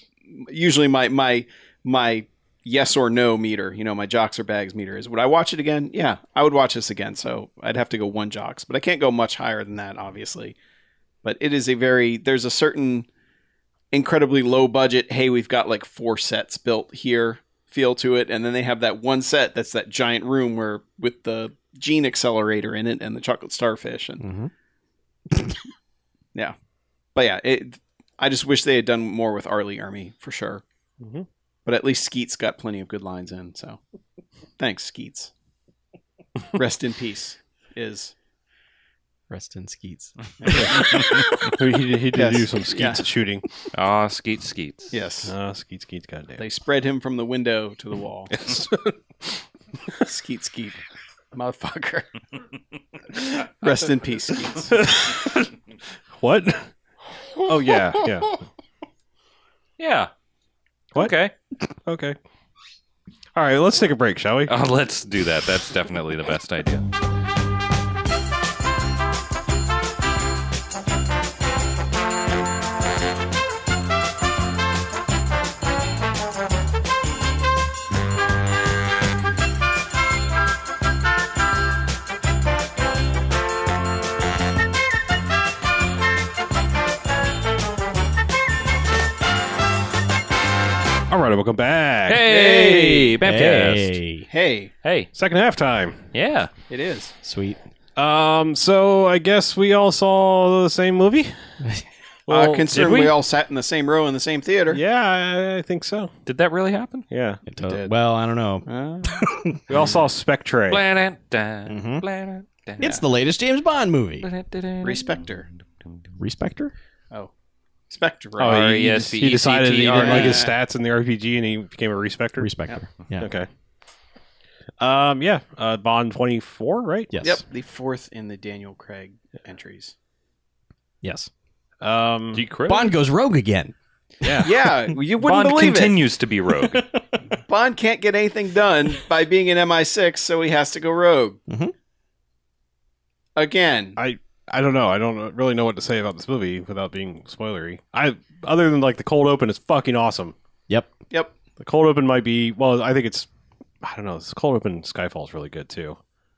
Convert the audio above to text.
usually my my my yes or no meter. You know, my jocks or bags meter is. Would I watch it again? Yeah, I would watch this again. So I'd have to go one jocks, but I can't go much higher than that, obviously. But it is a very there's a certain incredibly low budget. Hey, we've got like four sets built here feel to it, and then they have that one set that's that giant room where with the gene accelerator in it and the chocolate starfish and Mhm. yeah but yeah it I just wish they had done more with Arlie Ermy for sure. Mhm. But at least Skeets got plenty of good lines in. So thanks, Skeets. Rest in peace. Is rest in skeets. he, did- he did Yes. do some skeets Yeah. shooting. Ah, skeet skeets. yes. Ah, skeet, skeet, goddamn. Uh, They spread him from the window to the wall. Skeet Skeet, motherfucker. Rest in peace, Skeets. What? Oh yeah, yeah. Yeah. What? Okay. Okay. All right, let's take a break, shall we? Uh, let's do that. That's definitely the best idea. All right, welcome back. Hey, Bapcast. Hey. Hey, Hey, Second half time. Yeah. it is. sweet. Um, so I guess we all saw the same movie. uh, considering did we? we? all sat in the same row in the same theater. Yeah, I, I think so. Did that really happen? Yeah, It does- well, I don't know. Uh, we all saw Spectre. Planet. Mm-hmm. Mhm. Planet. It's the latest James Bond movie. Respector. Respector. Oh. Spectre. Oh, he- he, R E S just- P E he decided C he T didn't R like his E. stats in the RPG, and he became a respecter. Respector. Yeah. Okay. Um. Yeah. Uh. Bond twenty four. Right. Yes. Yep, the fourth in the Daniel Craig entries. Yes. Um. Bond goes rogue again. yeah. Yeah, you wouldn't Bond believe continues to be rogue. it. Bond can't get anything done by being in MI6, so he has to go rogue. Mhm. Again. Mm-hmm. I I don't know. I don't really know what to say about this movie without being spoilery. I other than like the cold open is fucking awesome. Yep. yep. The cold open might be well. I think it's I don't know. This cold open Skyfall is really good too.